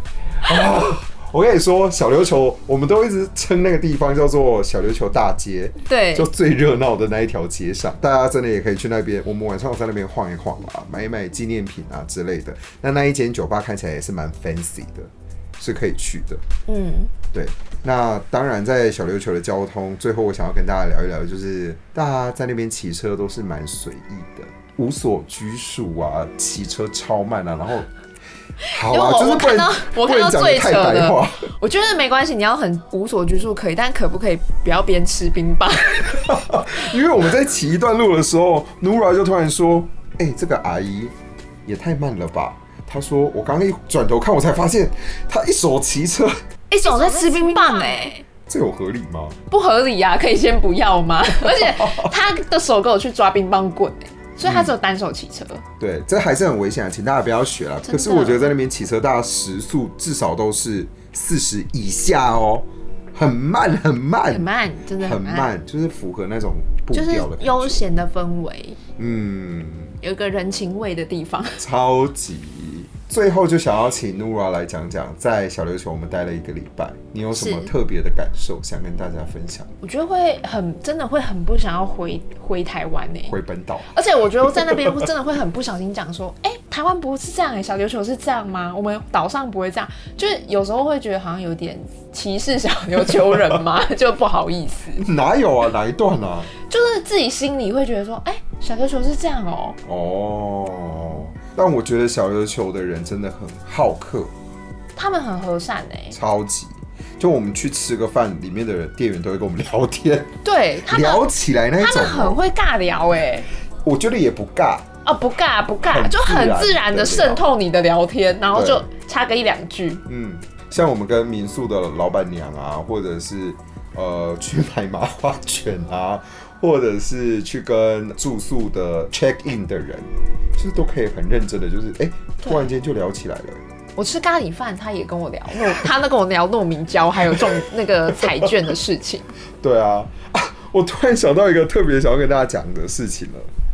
啊，我跟你说，小琉球，我们都一直称那个地方叫做小琉球大街，对就最热闹的那一条街上，大家真的也可以去那边。我们晚上在那边晃一晃啊，买一买纪念品啊之类的。那那一间酒吧看起来也是蛮 fancy 的。是可以去的。嗯，对，那当然，在小琉球的交通，最后我想要跟大家聊一聊，就是大家在那边骑车都是蛮随意的，无所拘束啊，骑车超慢啊，然后好因为啊，我就是不我能看到不我看能到讲最得太扯的白话，我觉得没关系，你要很无所拘束可以，但可不可以不要边吃冰 棒？因为我们在骑一段路的时候，Nura 就突然说：“哎、这个阿姨也太慢了吧。”她说：“我刚刚一转头看，我才发现她一手骑车，一手哎在吃冰棒哎、这有合理吗？不合理呀、啊，可以先不要 吗？而且他的手跟我去抓冰棒棍、欸，所以他只有单手骑车。对，这还是很危险啊，请大家不要学了。的可啊是我觉得在那边骑车，大家时速至少都是四十以下哦，很慢，很慢，很，慢，真的很慢，慢，就是符合那种步就是调的感觉悠，闲的氛围，嗯，有一个人情味的地方。超级。最后就想要请 Nura 来讲讲，在小琉球我们待了一个礼拜，你有什么是特别的感受想跟大家分享？我觉得会很，真的会很不想要回回台湾哎呢、回本岛，而且我觉得在那边真的会很不小心讲说， 哎、台湾不是这样哎、小琉球是这样吗？我们岛上不会这样，就是有时候会觉得好像有点歧视小琉球人嘛， 就不好意思，哪有啊？哪一段啊？就是自己心里会觉得说，哎、小琉球是这样哦、哦，但我觉得小琉球的人真的很好客。他们很和善哎、超级。就我们去吃个饭，里面的人店员都会跟我们聊天，对他们聊起来那他种们很哦，会尬聊哎、我觉得也不尬。哦，不尬不尬，很就很自自然然地的渗透你的聊天，然后就插个一两句。嗯，像我们跟民宿的老板娘啊，或者是呃去买麻花卷啊，或者是去跟住宿的 check in 的人，就是都可以很认真的，就是哎、突然间就聊起来了。我吃咖喱饭，他也跟我聊糯，他那跟我聊糯米椒，还有中那个彩券的事情。对啊，啊，我突然想到一个特别想要跟大家讲的事情了，